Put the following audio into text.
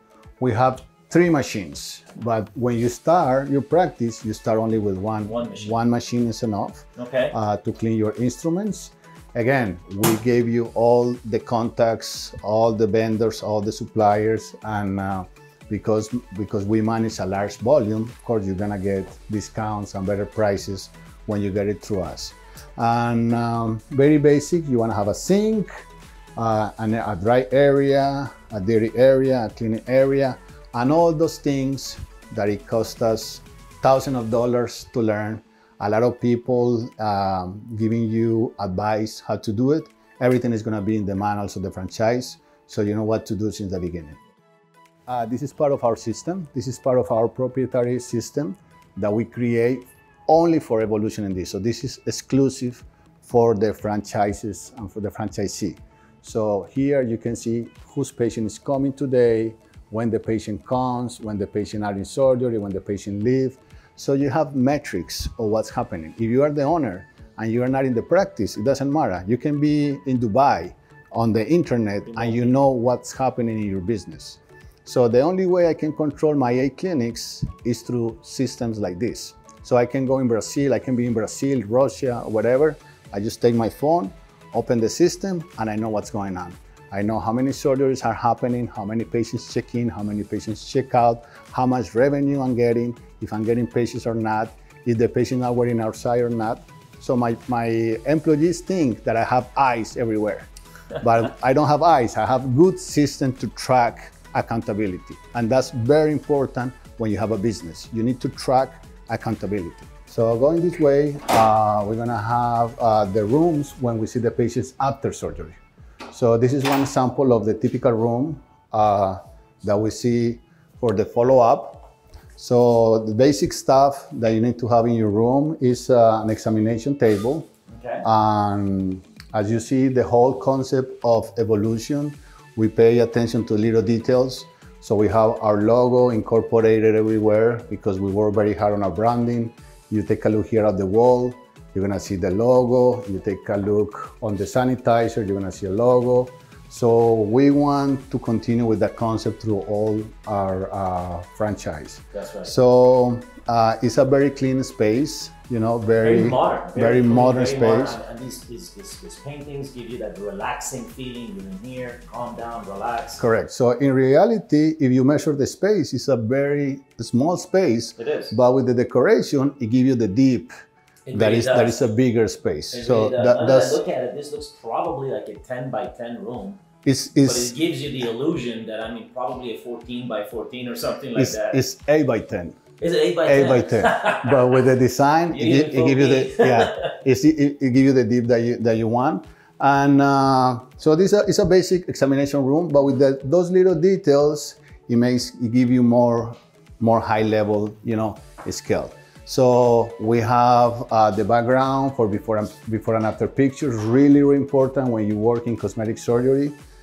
we have three machines. But when you start your practice, you start only with one. One machine. One machine is enough okay. uh, to clean your instruments. Again, we gave you all the contacts, all the vendors, all the suppliers, and uh, because because we manage a large volume, of course, you're gonna get discounts and better prices when you get it through us. And um, very basic, you wanna have a sink, uh, and a dry area, a dirty area, a clean area, and all those things that it cost us thousands of dollars to learn a lot of people um, giving you advice how to do it. Everything is going to be in the manuals of the franchise, so you know what to do since the beginning. Uh, this is part of our system. This is part of our proprietary system that we create only for Evolution MD. So this is exclusive for the franchises and for the franchisee. So here you can see whose patient is coming today, when the patient comes, when the patient are in surgery, when the patient leave, so you have metrics of what's happening. If you are the owner and you are not in the practice, it doesn't matter. You can be in Dubai on the internet and you know what's happening in your business. So the only way I can control my eight clinics is through systems like this. So I can go in Brazil, I can be in Brazil, Russia, whatever. I just take my phone, open the system, and I know what's going on. I know how many surgeries are happening, how many patients check in, how many patients check out, how much revenue I'm getting, if I'm getting patients or not, if the patients are wearing outside or not. So my, my employees think that I have eyes everywhere, but I don't have eyes. I have good system to track accountability. And that's very important when you have a business. You need to track accountability. So going this way, uh, we're gonna have uh, the rooms when we see the patients after surgery. So this is one sample of the typical room uh, that we see for the follow-up. So the basic stuff that you need to have in your room is uh, an examination table. Okay. And as you see, the whole concept of evolution, we pay attention to little details. So we have our logo incorporated everywhere because we work very hard on our branding. You take a look here at the wall. You're gonna see the logo. You take a look on the sanitizer, you're gonna see a logo. So we want to continue with that concept through all our uh, franchise. That's right. So uh, it's a very clean space, you know, very, very modern, very, very modern very space. Modern. And these, these, these, these, paintings give you that relaxing feeling. You're in here, calm down, relax. Correct. So in reality, if you measure the space, it's a very small space. It is. But with the decoration, it gives you the deep it that really is does. that is a bigger space. It so really that, that's look at it. This looks probably like a ten by ten room. It's, it's, but it gives you the illusion that I mean probably a fourteen by fourteen or something like it's, that. It's eight by ten. Is it eight by 10? Eight by ten. but with the design, you it, it, gives you the yeah, it, it, it gives you the deep that you that you want. And uh, so this is a, it's a basic examination room, but with the, those little details, it makes it give you more more high level, you know, skill. So we have uh, the background for before and, before and after pictures. Really, really important when you work in cosmetic surgery